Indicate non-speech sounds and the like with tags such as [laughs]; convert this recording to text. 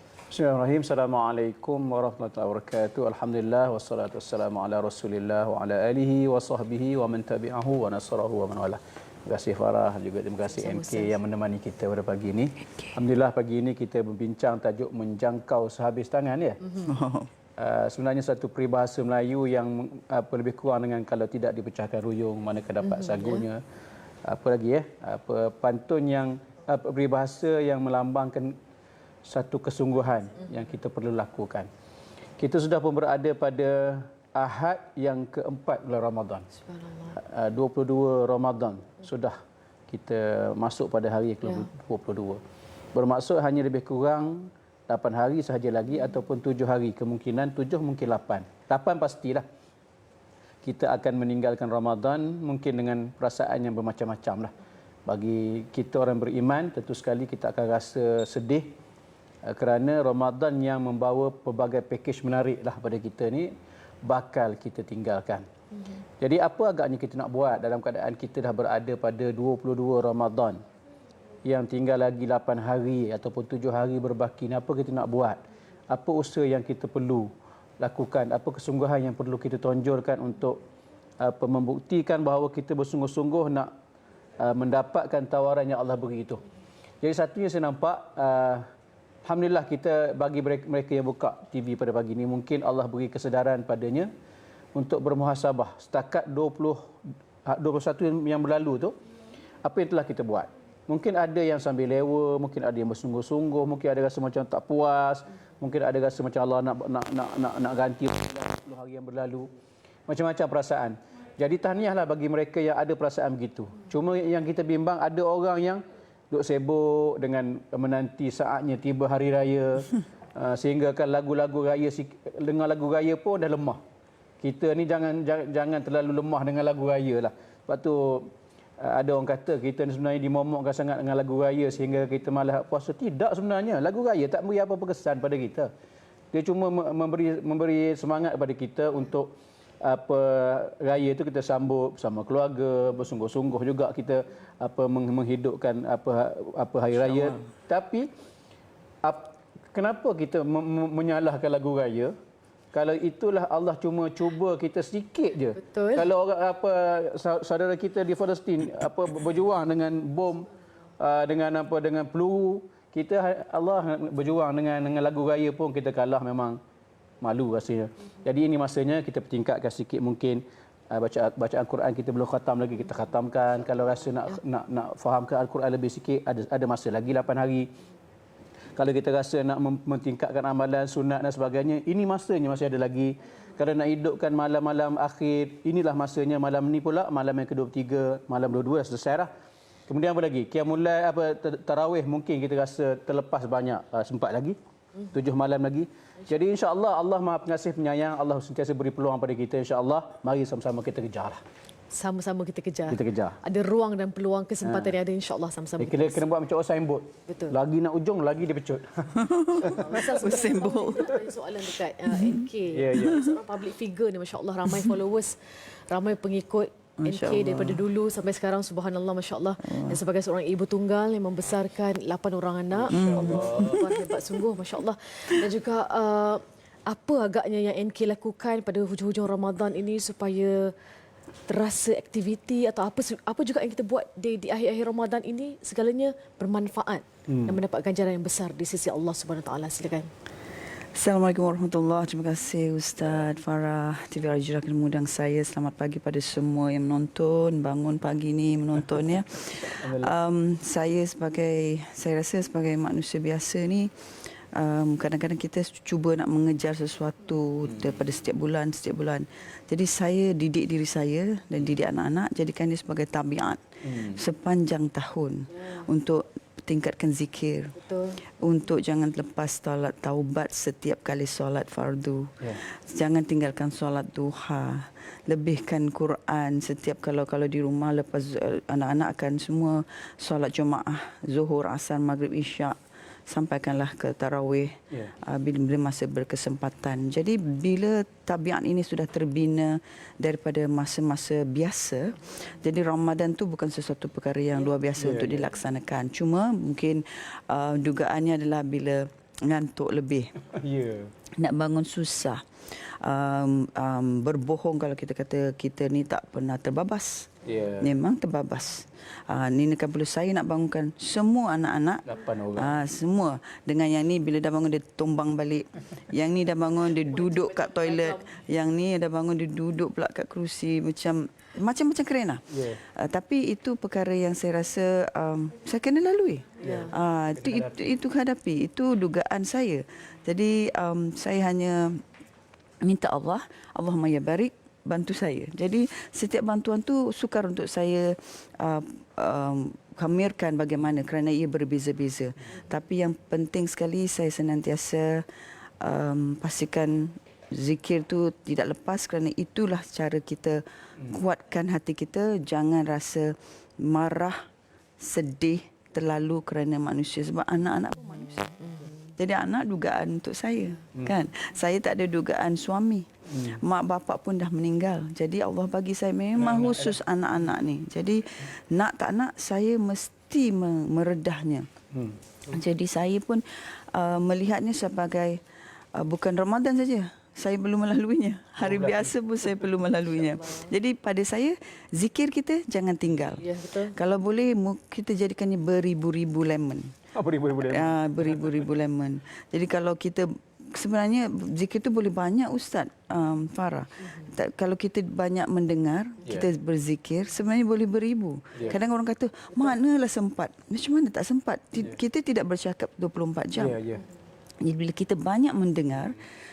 Bismillahirrahmanirrahim. Assalamualaikum warahmatullahi wabarakatuh. Alhamdulillah wassalatu wassalamu ala Rasulillah wa ala alihi wa sahbihi wa man tabi'ahu wa nasarahu wa man wala. Terima kasih Farah juga terima kasih MK yang menemani kita pada pagi ini. Alhamdulillah pagi ini kita berbincang tajuk menjangkau sehabis tangan ya. Mm-hmm. [laughs] Uh, sebenarnya satu peribahasa Melayu yang apa lebih kurang dengan kalau tidak dipecahkan ruyung manakah dapat mm-hmm, sagunya yeah. apa lagi ya apa pantun yang apa, peribahasa yang melambangkan satu kesungguhan mm-hmm. yang kita perlu lakukan kita sudah pun berada pada Ahad yang keempat bulan Ramadan uh, 22 Ramadan mm-hmm. sudah kita masuk pada hari ke-22 yeah. bermaksud hanya lebih kurang 8 hari sahaja lagi ataupun 7 hari. Kemungkinan 7 mungkin 8 8 pastilah. Kita akan meninggalkan Ramadan mungkin dengan perasaan yang bermacam-macam lah bagi kita orang beriman tentu sekali kita akan rasa sedih eh, kerana Ramadan yang membawa pelbagai pakej menarik lah pada kita ni bakal kita tinggalkan. Mm-hmm. Jadi apa agaknya kita nak buat dalam keadaan kita dah berada pada 22 Ramadan yang tinggal lagi 8 hari ataupun 7 hari berbaki ni apa kita nak buat? Apa usaha yang kita perlu lakukan? Apa kesungguhan yang perlu kita tonjolkan untuk apa membuktikan bahawa kita bersungguh-sungguh nak uh, mendapatkan tawaran yang Allah beri itu? Jadi satunya saya nampak uh, alhamdulillah kita bagi mereka yang buka TV pada pagi ini mungkin Allah beri kesedaran padanya untuk bermuhasabah. Setakat 20 21 yang berlalu tu apa yang telah kita buat Mungkin ada yang sambil lewa, mungkin ada yang bersungguh-sungguh, mungkin ada rasa macam tak puas, mungkin ada rasa macam Allah nak nak nak nak, nak ganti 10 hari yang berlalu. Macam-macam perasaan. Jadi tahniahlah bagi mereka yang ada perasaan begitu. Cuma yang kita bimbang ada orang yang duk sibuk dengan menanti saatnya tiba hari raya uh, [laughs] sehingga kan lagu-lagu raya dengar lagu raya pun dah lemah. Kita ni jangan jangan terlalu lemah dengan lagu raya lah. Sebab tu ada orang kata kita ni sebenarnya dimomokkan sangat dengan lagu raya sehingga kita malah puasa. Tidak sebenarnya. Lagu raya tak beri apa-apa kesan pada kita. Dia cuma memberi memberi semangat kepada kita untuk apa raya itu kita sambut bersama keluarga, bersungguh-sungguh juga kita apa menghidupkan apa apa hari raya. Tapi ap, kenapa kita menyalahkan lagu raya? Kalau itulah Allah cuma cuba kita sedikit je. Betul. Kalau orang apa sa- saudara kita di Palestin apa berjuang dengan bom uh, dengan apa dengan peluru, kita ha- Allah berjuang dengan dengan lagu raya pun kita kalah memang malu rasanya. Jadi ini masanya kita pertingkatkan sikit mungkin uh, baca bacaan Quran kita belum khatam lagi kita khatamkan. Kalau rasa nak nak nak fahamkan Al-Quran lebih sikit ada ada masa lagi 8 hari. Kalau kita rasa nak mentingkatkan amalan sunat dan sebagainya, ini masanya masih ada lagi. Kalau nak hidupkan malam-malam akhir, inilah masanya malam ni pula, malam yang ke-23, malam 22 dah selesai dah. Kemudian apa lagi? Qiyamul Lail apa ta- tarawih mungkin kita rasa terlepas banyak uh, sempat lagi. Tujuh malam lagi. Jadi insya-Allah Allah Maha Pengasih Penyayang, Allah sentiasa beri peluang pada kita insya-Allah. Mari sama-sama kita kejarlah. Sama-sama kita kejar. Kita kejar. Ada ruang dan peluang kesempatan yang ada insya-Allah sama-sama. Eh, kena kena buat macam orang signboard. Betul. Lagi nak ujung, lagi dia pecut. [laughs] Masa Sembuk. Ada soalan dekat uh, NK. Ya, ya. Seorang public figure ni masya-Allah ramai followers, ramai pengikut Masya NK Allah. daripada dulu sampai sekarang subhanallah masya-Allah. Dan sebagai seorang ibu tunggal yang membesarkan 8 orang anak, Allah Akbar, hebat sungguh masya-Allah. Dan juga uh, apa agaknya yang NK lakukan pada hujung-hujung Ramadan ini supaya terasa aktiviti atau apa apa juga yang kita buat di, di akhir-akhir Ramadan ini segalanya bermanfaat dan mendapat ganjaran yang besar di sisi Allah Subhanahu Taala. Silakan. Assalamualaikum warahmatullahi Terima kasih Ustaz Farah TV mengundang saya. Selamat pagi pada semua yang menonton, bangun pagi ni menonton ya. [laughs] Um, saya sebagai saya rasa sebagai manusia biasa ni um, kadang-kadang kita cuba nak mengejar sesuatu daripada setiap bulan setiap bulan. Jadi saya didik diri saya dan didik anak-anak jadikan dia sebagai tabiat sepanjang tahun untuk tingkatkan zikir Betul. untuk jangan lepas solat taubat setiap kali solat fardu. Ya. Jangan tinggalkan solat duha. Lebihkan Quran setiap kalau kalau di rumah lepas uh, anak-anak akan semua solat Jumaah, Zuhur, Asar, Maghrib, Isyak sampaikanlah ke tarawih Ya. uh, bila, bila masa berkesempatan. Jadi bila tabiat ini sudah terbina daripada masa-masa biasa, jadi Ramadan tu bukan sesuatu perkara yang luar biasa Ya, untuk ya. dilaksanakan. Cuma mungkin uh, dugaannya adalah bila ngantuk lebih, [laughs] Ya. nak bangun susah. Um, um, berbohong kalau kita kata kita ni tak pernah terbabas. Ya. Memang terbabas. Uh, ni kan perlu saya nak bangunkan semua anak-anak Lapan orang. Ah semua dengan yang ni bila dah bangun dia tumbang balik. Yang ni dah bangun dia duduk kat toilet. Yang ni dah bangun dia duduk pula kat kerusi macam macam-macam kerana. Ya. Uh, tapi itu perkara yang saya rasa um, saya kena lalui. Ya. Ah itu, itu itu hadapi. Itu dugaan saya. Jadi um, saya hanya minta Allah, Allahumma ya barik bantu saya. Jadi setiap bantuan tu sukar untuk saya uh, um, kamirkan bagaimana kerana ia berbeza-beza. Tapi yang penting sekali saya senantiasa um, pastikan zikir tu tidak lepas kerana itulah cara kita kuatkan hati kita jangan rasa marah, sedih terlalu kerana manusia sebab anak-anak pun manusia. Jadi anak dugaan untuk saya hmm. kan. Saya tak ada dugaan suami. Hmm. Mak bapak pun dah meninggal. Jadi Allah bagi saya memang khusus anak-anak ni. Jadi nak tak nak saya mesti me- meredahnya. Hmm. Jadi saya pun uh, melihatnya sebagai uh, bukan Ramadan saja. Saya perlu melaluinya. Hari biasa pun saya perlu melaluinya. Jadi pada saya zikir kita jangan tinggal. Ya, betul. Kalau boleh kita jadikannya beribu-ribu lemon. Apa ribu-ribu lemon? Ah, beribu-ribu lemon. Jadi kalau kita sebenarnya zikir tu boleh banyak ustaz um, Farah. Tak, kalau kita banyak mendengar, Ya. kita berzikir sebenarnya boleh beribu. Ya. Kadang orang kata, "Manalah sempat?" Macam mana tak sempat? Ti- Kita tidak bercakap 24 jam. Ya, ya. Jadi bila kita banyak mendengar